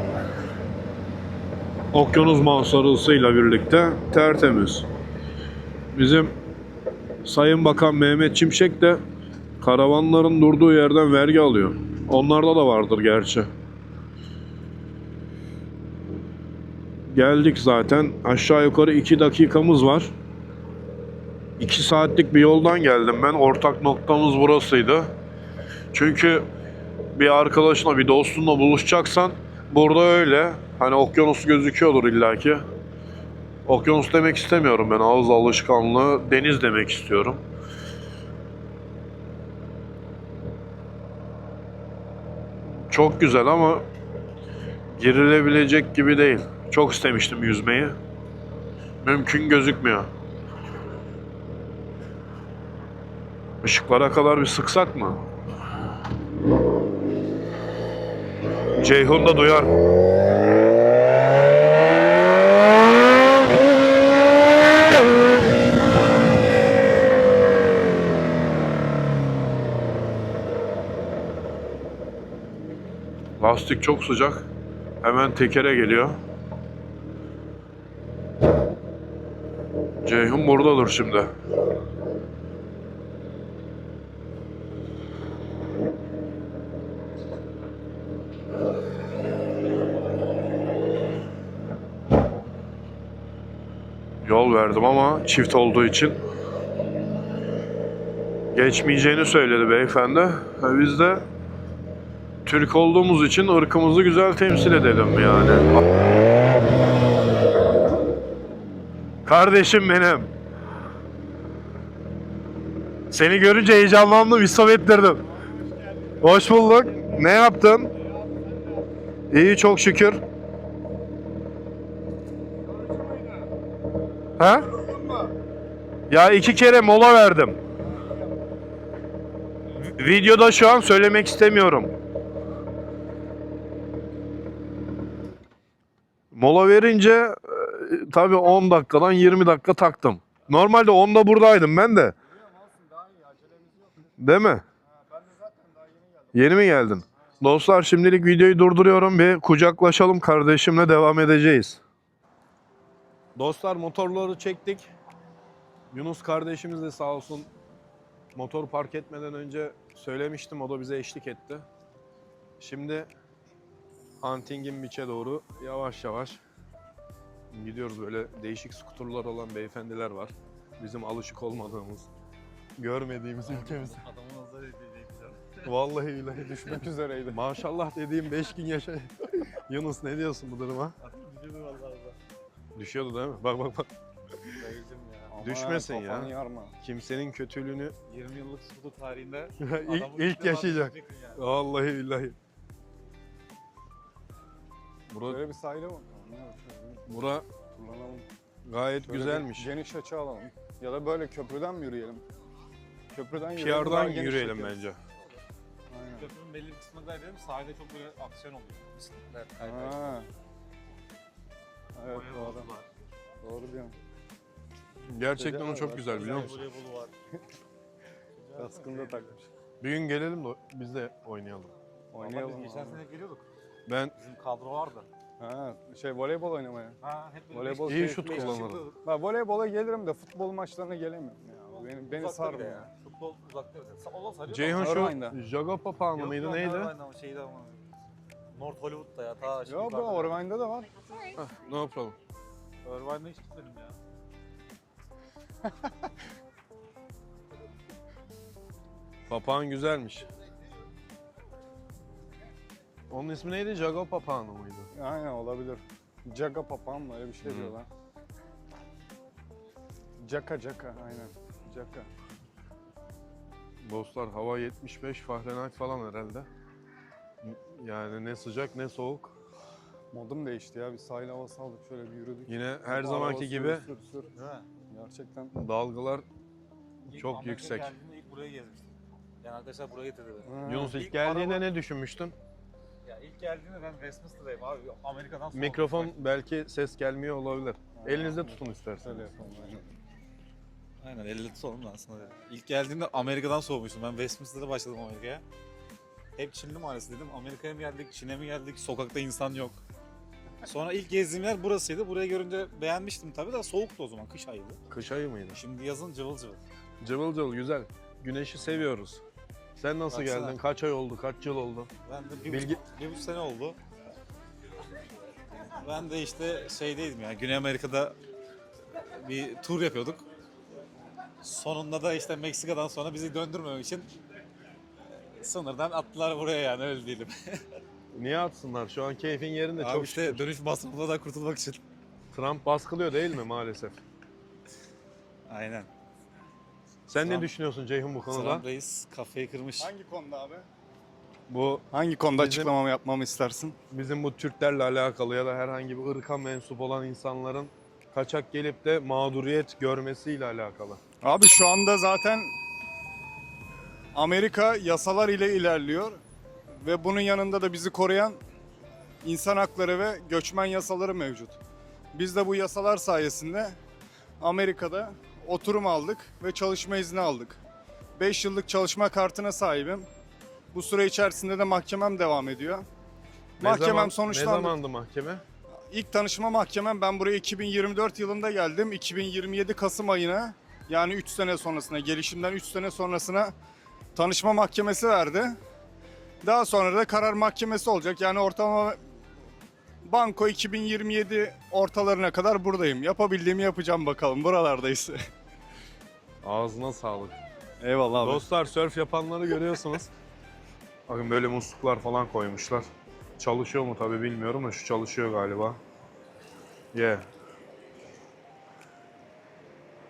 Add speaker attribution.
Speaker 1: Okyanus manzarasıyla birlikte tertemiz. Bizim Sayın Bakan Mehmet Çimşek de karavanların durduğu yerden vergi alıyor. Onlarda da vardır gerçi. Geldik zaten. Aşağı yukarı 2 dakikamız var. 2 saatlik bir yoldan geldim ben. Ortak noktamız burasıydı. Çünkü bir arkadaşına, bir dostunla buluşacaksan burada öyle. Hani okyanus gözüküyordur illaki. Okyanus demek istemiyorum ben. Ağız alışkanlığı deniz demek istiyorum. Çok güzel ama girilebilecek gibi değil. Çok istemiştim yüzmeyi. Mümkün gözükmüyor. Işıklara kadar bir sıksak mı? Ceyhun da duyar. Lastik çok sıcak. Hemen tekere geliyor. Ceyhun buradadır şimdi. Yol verdim ama çift olduğu için geçmeyeceğini söyledi beyefendi. Biz de Türk olduğumuz için ırkımızı güzel temsil edelim yani. Kardeşim benim. Seni görünce heyecanlandım, isaf ettirdim. Hoş bulduk. Ne yaptın? İyi çok şükür. Ha? Ya iki kere mola verdim. Videoda şu an söylemek istemiyorum. Mola verince e, tabii 10 dakikadan 20 dakika taktım. Normalde 10'da buradaydım ben de. Değil mi? Yeni mi geldin? Dostlar şimdilik videoyu durduruyorum. Bir kucaklaşalım kardeşimle devam edeceğiz. Dostlar motorları çektik. Yunus kardeşimiz de sağ olsun motor park etmeden önce söylemiştim o da bize eşlik etti. Şimdi Huntington Beach'e doğru yavaş yavaş gidiyoruz böyle değişik skuterlar olan beyefendiler var. Bizim alışık olmadığımız, görmediğimiz ülkemiz.
Speaker 2: Adamın nazar edecekler.
Speaker 1: Vallahi billahi düşmek üzereydi. Maşallah dediğim 5 gün yaşa. Yunus ne diyorsun bu duruma?
Speaker 2: Gidiyordu vallahi.
Speaker 1: Düşüyordu değil mi? Bak bak bak.
Speaker 2: Dayıcım ya.
Speaker 1: Düşmesin ya.
Speaker 3: kafanı yarma.
Speaker 1: Kimsenin kötülüğünü
Speaker 2: 20 yıllık skuter tarihinde
Speaker 1: ilk,
Speaker 2: adamın
Speaker 1: ilk
Speaker 2: ilk defa
Speaker 1: yaşayacak.
Speaker 2: düşeceksin yani.
Speaker 1: Vallahi billahi. Bura,
Speaker 3: Şöyle bir sahile bakalım. şöyle
Speaker 1: bura
Speaker 3: Kullanalım.
Speaker 1: gayet
Speaker 3: Şöyle bir
Speaker 1: güzelmiş.
Speaker 3: Geniş açı alalım. Ya da böyle köprüden mi yürüyelim? Köprüden yürüyelim. Daha geniş
Speaker 1: yürüyelim
Speaker 3: çekeriz.
Speaker 1: bence.
Speaker 3: Aynen.
Speaker 2: Köprünün belli bir kısmına kadar gidelim. Sahilde çok böyle aksiyon oluyor. Bisikletler, kaykay.
Speaker 3: Ha. Evet
Speaker 2: boya
Speaker 3: doğru.
Speaker 2: bozdular.
Speaker 3: Doğru diyorsun.
Speaker 1: Gerçekten o çok güzel biliyor musun?
Speaker 2: Voleybolu var.
Speaker 3: Kaskını da takmış.
Speaker 1: Bir gün gelelim de biz de oynayalım.
Speaker 3: Oynayalım.
Speaker 2: Biz geçen
Speaker 3: abi.
Speaker 2: sene geliyorduk.
Speaker 1: Ben
Speaker 2: Bizim kadro vardı.
Speaker 3: Ha, şey voleybol oynamaya.
Speaker 2: Ha, hep böyle
Speaker 3: Voleybol
Speaker 1: iyi
Speaker 3: keyifli
Speaker 1: şut kullanırım.
Speaker 3: Ben voleybola gelirim de futbol maçlarına gelemiyorum ya. Beni, beni
Speaker 2: de
Speaker 3: sarmıyor.
Speaker 2: ya. Futbol uzakta bir de. Sa- Allah sarıyor.
Speaker 1: Ceyhun şu Jago papağanı
Speaker 2: Yok
Speaker 1: mıydı
Speaker 2: lan,
Speaker 1: neydi?
Speaker 2: Irvine'da ama Şeyde ama. North Hollywood'da ya. Ta şimdi
Speaker 3: Yo bu
Speaker 2: yukarıda.
Speaker 3: Orvine'da da var.
Speaker 1: No problem.
Speaker 2: Irvine'da hiç gitmedim ya.
Speaker 1: Papağan güzelmiş. Onun ismi neydi? Jago papağanı mıydı?
Speaker 3: Aynen olabilir. Jaga papağan mı öyle bir şey
Speaker 1: Hı.
Speaker 3: diyorlar. Jaka Jaka aynen. Jaka.
Speaker 1: Dostlar hava 75 Fahrenheit falan herhalde. Yani ne sıcak ne soğuk.
Speaker 3: Modum değişti ya. Bir sahil havası aldık şöyle bir yürüdük.
Speaker 1: Yine her
Speaker 3: Araba
Speaker 1: zamanki
Speaker 3: sür,
Speaker 1: gibi
Speaker 3: Sür, sür. Gerçekten.
Speaker 1: dalgalar
Speaker 2: İlk
Speaker 1: Çok
Speaker 2: Amerika'ya
Speaker 1: yüksek.
Speaker 2: geldiğimde ilk buraya gezmiştim. Yani arkadaşlar buraya getirdi beni.
Speaker 3: Ha.
Speaker 1: Yunus ilk
Speaker 2: İlk
Speaker 1: geldiğinde
Speaker 2: araba-
Speaker 1: ne düşünmüştün?
Speaker 2: Ya ilk geldiğinde ben Westminster'dayım abi. Amerika'dan sonra.
Speaker 1: Mikrofon belki ses gelmiyor olabilir.
Speaker 3: Ha,
Speaker 1: Elinizde
Speaker 3: aynen.
Speaker 1: tutun isterseniz.
Speaker 3: Yapalım aynen.
Speaker 2: Aynen 50 tutalım da aslında. İlk geldiğimde Amerika'dan soğumuştum. Ben Westminster'da başladım Amerika'ya. Hep Çinli mahallesi dedim. Amerika'ya mı geldik, Çin'e mi geldik? Sokakta insan yok. Sonra ilk gezdiğim yer burasıydı. Burayı görünce beğenmiştim tabii de soğuktu o zaman. Kış ayıydı.
Speaker 1: Kış ayı mıydı?
Speaker 2: Şimdi yazın cıvıl cıvıl.
Speaker 1: Cıvıl cıvıl güzel. Güneşi seviyoruz. Sen nasıl
Speaker 2: Baksana.
Speaker 1: geldin? Kaç ay oldu? Kaç yıl oldu?
Speaker 2: Ben de bir,
Speaker 1: Bilgi-
Speaker 2: bir buçuk sene oldu. Ben de işte şeydeydim ya Güney Amerika'da bir tur yapıyorduk. Sonunda da işte Meksika'dan sonra bizi döndürmemek için sınırdan attılar buraya yani öyle diyelim.
Speaker 1: Niye atsınlar? Şu an keyfin yerinde
Speaker 2: Abi
Speaker 1: çok
Speaker 2: işte
Speaker 1: şükür.
Speaker 2: dönüş masrafından da kurtulmak için.
Speaker 1: Trump baskılıyor değil mi maalesef?
Speaker 2: Aynen.
Speaker 1: Sen ne
Speaker 2: Trump-
Speaker 1: düşünüyorsun Ceyhun bu konuda?
Speaker 2: Trump reis kafayı kırmış.
Speaker 3: Hangi konuda abi?
Speaker 1: Bu
Speaker 3: Hangi konuda
Speaker 1: Bizim-
Speaker 3: açıklamamı yapmamı istersin?
Speaker 1: bizim bu Türklerle alakalı ya da herhangi bir ırka mensup olan insanların kaçak gelip de mağduriyet görmesiyle alakalı.
Speaker 3: Abi şu anda zaten Amerika yasalar ile ilerliyor ve bunun yanında da bizi koruyan insan hakları ve göçmen yasaları mevcut. Biz de bu yasalar sayesinde Amerika'da oturum aldık ve çalışma izni aldık. 5 yıllık çalışma kartına sahibim. Bu süre içerisinde de mahkemem devam ediyor.
Speaker 1: Ne
Speaker 3: Mahkemem
Speaker 1: zaman-
Speaker 3: sonuçlandı.
Speaker 1: Ne zamandı mahkeme?
Speaker 3: İlk tanışma mahkemem ben buraya 2024 yılında geldim. 2027 Kasım ayına yani 3 sene sonrasına gelişimden 3 sene sonrasına tanışma mahkemesi verdi. Daha sonra da karar mahkemesi olacak. Yani ortalama banko 2027 ortalarına kadar buradayım. Yapabildiğimi yapacağım bakalım. Buralardayız.
Speaker 1: Ağzına sağlık.
Speaker 3: Eyvallah abi.
Speaker 1: Dostlar sörf yapanları görüyorsunuz. Bakın böyle musluklar falan koymuşlar. Çalışıyor mu tabi bilmiyorum ama şu çalışıyor galiba. Yeah.